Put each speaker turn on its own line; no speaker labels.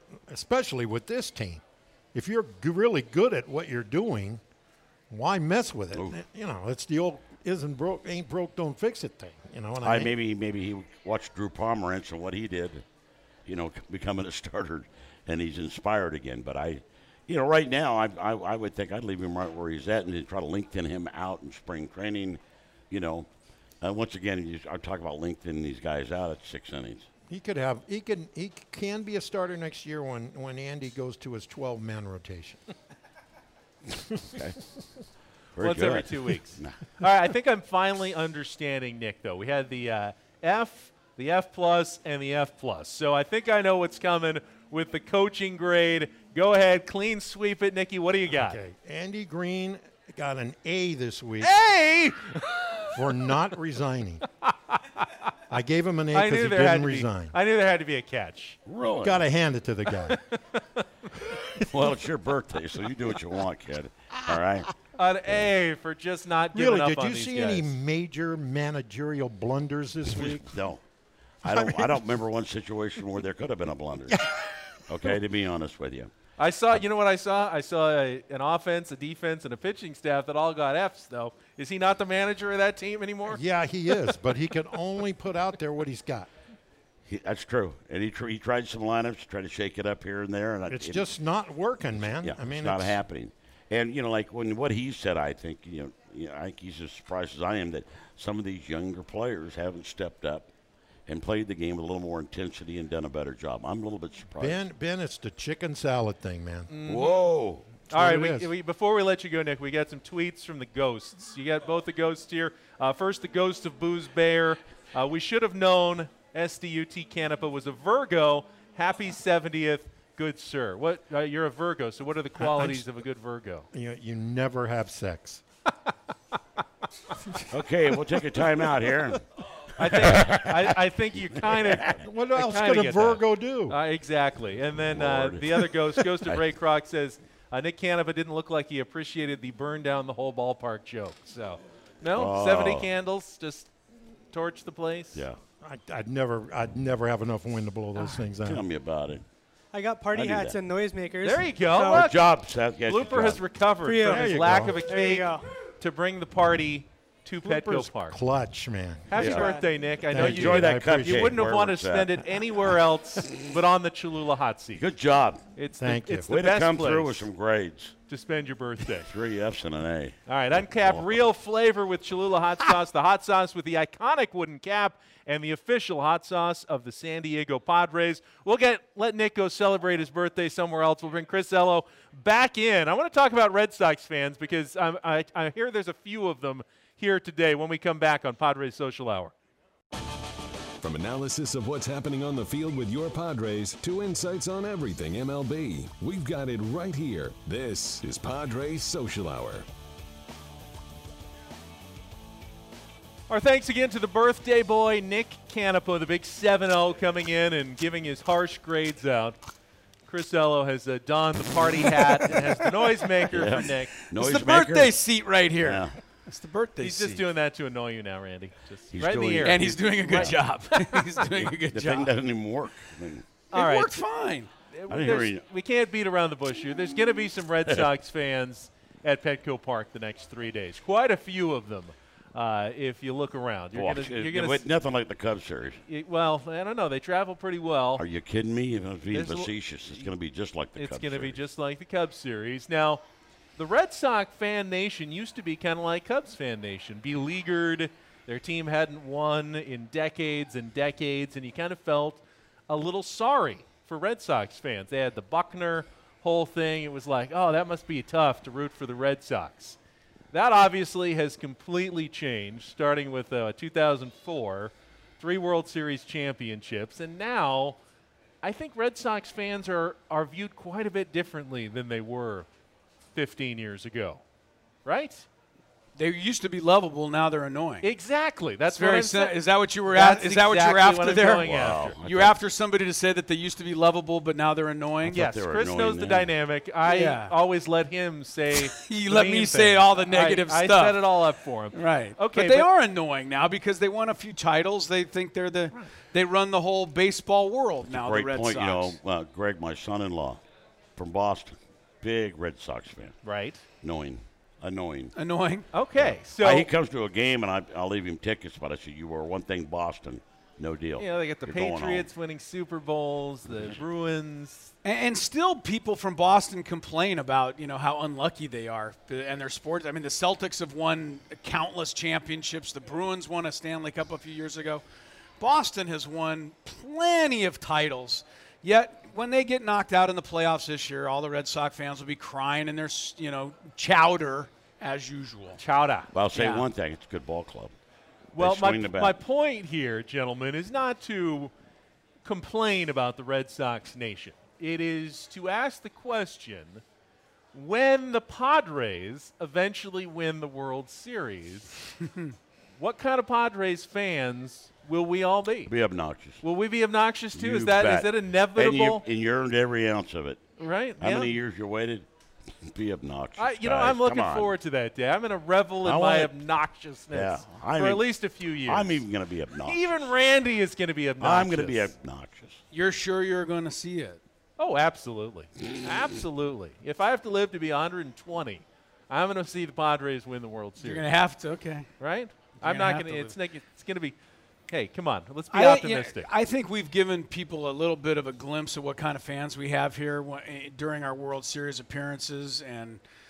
especially with this team, if you're g- really good at what you're doing, why mess with it? You know, it's the old isn't broke, ain't broke, don't fix it thing. You know what
I
I, mean?
maybe maybe he watched Drew Pomerantz and what he did, you know, becoming a starter, and he's inspired again. But I, you know, right now I I, I would think I'd leave him right where he's at and then try to lengthen him out in spring training, you know. Uh, once again, you, I talk about lengthening these guys out at six innings.
He could have. He can. He can be a starter next year when when Andy goes to his 12-man rotation.
Very
Once every
good.
two weeks. All right, I think I'm finally understanding Nick though. We had the uh, F, the F plus, and the F plus. So I think I know what's coming with the coaching grade. Go ahead, clean sweep it, Nikki. What do you got?
Okay. Andy Green got an A this week
Hey,
for not resigning. I gave him an A
I knew
because he
there had
didn't
to
resign.
be. I knew there had to be a catch.
Really?
Got to hand it to the guy.
Well, it's your birthday, so you do what you want, kid. All right.
An A for just not giving
really?
up
Did
on
you
these
see
guys.
any major managerial blunders this week?
No, I don't. I don't remember one situation where there could have been a blunder. Okay, to be honest with you.
I saw. You know what I saw? I saw a, an offense, a defense, and a pitching staff that all got Fs. Though, is he not the manager of that team anymore?
Yeah, he is, but he can only put out there what he's got.
He, that's true. And he, tr- he tried some lineups, tried to shake it up here and there. And I-
It's
it-
just not working, man.
yeah,
I mean,
it's not happening. And you know, like when what he said, I think you know, you know, I think he's as surprised as I am that some of these younger players haven't stepped up and played the game with a little more intensity and done a better job. I'm a little bit surprised.
Ben, Ben, it's the chicken salad thing, man.
Mm.
Whoa.
All right,
what it
we,
is.
we, before we let you go, Nick, we got some tweets from the ghosts. You got both the ghosts here. Uh, first, the ghost of Booze Bear. Uh, we should have known SDUT Canapa was a Virgo. Happy 70th, good sir. What uh, You're a Virgo, so what are the qualities of a good Virgo?
You, you never have sex.
Okay, we'll take a timeout here.
I think, I, I think you kind of.
What
I
else
kinda
could a
get
Virgo
that.
do?
Uh, exactly. And then uh,
Lord.
the other ghost, Ghost of Ray Kroc, says uh, Nick Canapa didn't look like he appreciated the burn down the whole ballpark joke. So, no, 70 candles, just torch the place.
Oh. Yeah.
I, I'd never, I'd never have enough wind to blow those things
Tell
out.
me about it.
I got
I
party
do
hats
that.
and noisemakers.
There you go.
So-
Look,
Good job, Seth. Yes, good
Blooper has
job.
recovered
For you.
from
There
his
you
lack
go.
of a
There you
cake
go.
to bring the party to
Cooper's
Petco Park.
Clutch, man.
Happy
Yeah.
birthday, Nick. I know
Thank
you
you.
Enjoy
I
that cupcake.
appreciate
You wouldn't have
where
wanted
it's
to
at.
spend it anywhere else but on the Cholula hot seat.
Good job.
It's
Thank
the,
you.
It's the
Way to
best
come
place
through with some grades.
to spend your birthday.
Three F's and an A.
All right, uncap real flavor with Cholula hot sauce, the hot sauce with the iconic wooden cap, and the official hot sauce of the San Diego Padres. We'll get let Nick go celebrate his birthday somewhere else. We'll bring Chris Ello back in. I want to talk about Red Sox fans because I'm, I, I hear there's a few of them here today. When we come back on Padres Social Hour.
From analysis of what's happening on the field with your Padres to insights on everything MLB, we've got it right here. This is Padres Social Hour.
Our thanks again to the birthday boy, Nick Canepa, the big 7 0 coming in and giving his harsh grades out. Chris Ello has uh, donned the party hat and has the noisemaker for Nick.
Noise
It's the
maker.
birthday seat right here.
Yeah.
It's the birthday
He's
seat.
just doing that to annoy you now, Randy. Just
He's
right in the
doing-
ear.
and he's doing a good job. he's doing a good
The
job.
thing doesn't even work. I mean,
All
it
right.
worked fine.
I didn't hear
There's-
you.
we can't beat around the bush here. There's going to be some Red Sox fans at Petco Park the next three days. Quite a few of them, uh, if you look around. You're
boy,
gonna-
it-
you're gonna
it- nothing like the Cubs series.
s- well, I don't know. They travel pretty well.
Are you kidding me? If I was being
There's a-
facetious, it's going to be just like the
it's
Cubs
going to be
series.
just like the Cubs series. Now, the Red Sox fan nation used to be kind of like Cubs fan nation, beleaguered Their team hadn't won in decades and decades, and you kind of felt a little sorry for Red Sox fans. They had the Buckner whole thing. It was like, oh, that must be tough to root for the Red Sox. That obviously has completely changed, starting with uh, 2004, three World Series championships, and now I think Red Sox fans are, are viewed quite a bit differently than they were 15 years ago, right?
They used to be lovable. Now they're annoying.
Exactly. That's
It's
what
very.
I'm
Sen-
saying.
is that what you were
That's
at? Is that what you're
exactly
after
what I'm
there?
going Wow. after.
You're after somebody to say that they used to be lovable, but now they're annoying.
Yes,
they were
Chris
annoying
knows the
then.
dynamic. I
Yeah.
always let him say.
You
the
let
mean
me say
things.
all the
I-
negative
I,
stuff.
set it all up for him.
Right.
Okay,
But they
but-
are annoying now because they won a few titles. They think they're the. They run the whole baseball world now.
Great
the Red
point,
Sox.
you know, uh, Greg, my son-in-law from Boston, big Red Sox fan,
Right.
annoying, annoying.
Annoying.
Okay. So
Uh, he comes to a game and I, I'll leave him tickets, but I said, "You were one thing, Boston, no deal."
you know they got the
You're going home."
Patriots winning Super Bowls, the Bruins.
And, and still, people from Boston complain about you know how unlucky they are uh, and their sports. I mean, the Celtics have won countless championships. The Bruins won a Stanley Cup a few years ago. Boston has won plenty of titles, yet. When they get knocked out in the playoffs this year, all the Red Sox fans will be crying in their, s- you know, chowder as usual.
Chowda.
Well, I'll say
Yeah.
one thing: it's a good ball club.
Well, my,
swing the bat.
my point here, gentlemen, is not to complain about the Red Sox nation. It is to ask the question when the Padres eventually win the World Series, what kind of Padres fans will we all be?
Be obnoxious.
Will we be obnoxious too?
You
is that is
bet.
that inevitable?
And you, and you earned every ounce of it.
right?
How
yeah.
many years you waited? Be obnoxious.
I, you know,
guys.
I'm looking
Come on.
forward to that day. I'm going to revel in
I
my
want-
obnoxiousness
Yeah,
for
I'm
at
in-
least a few years.
I'm even going to be obnoxious.
Even Randy is going to be obnoxious.
I'm going to be obnoxious.
You're sure you're going to see it?
Oh, absolutely. absolutely. If I have to live to be 120, I'm going to see the Padres win the World
You're
Series,
going to have to. Okay.
right? I'm
gonna
not
have
going to
to
it's not, it's going to be Hey, come on. Let's be
I, yeah,
optimistic.
I think we've given people a little bit of a glimpse of what kind of fans we have here wh- eh, during our World Series appearances and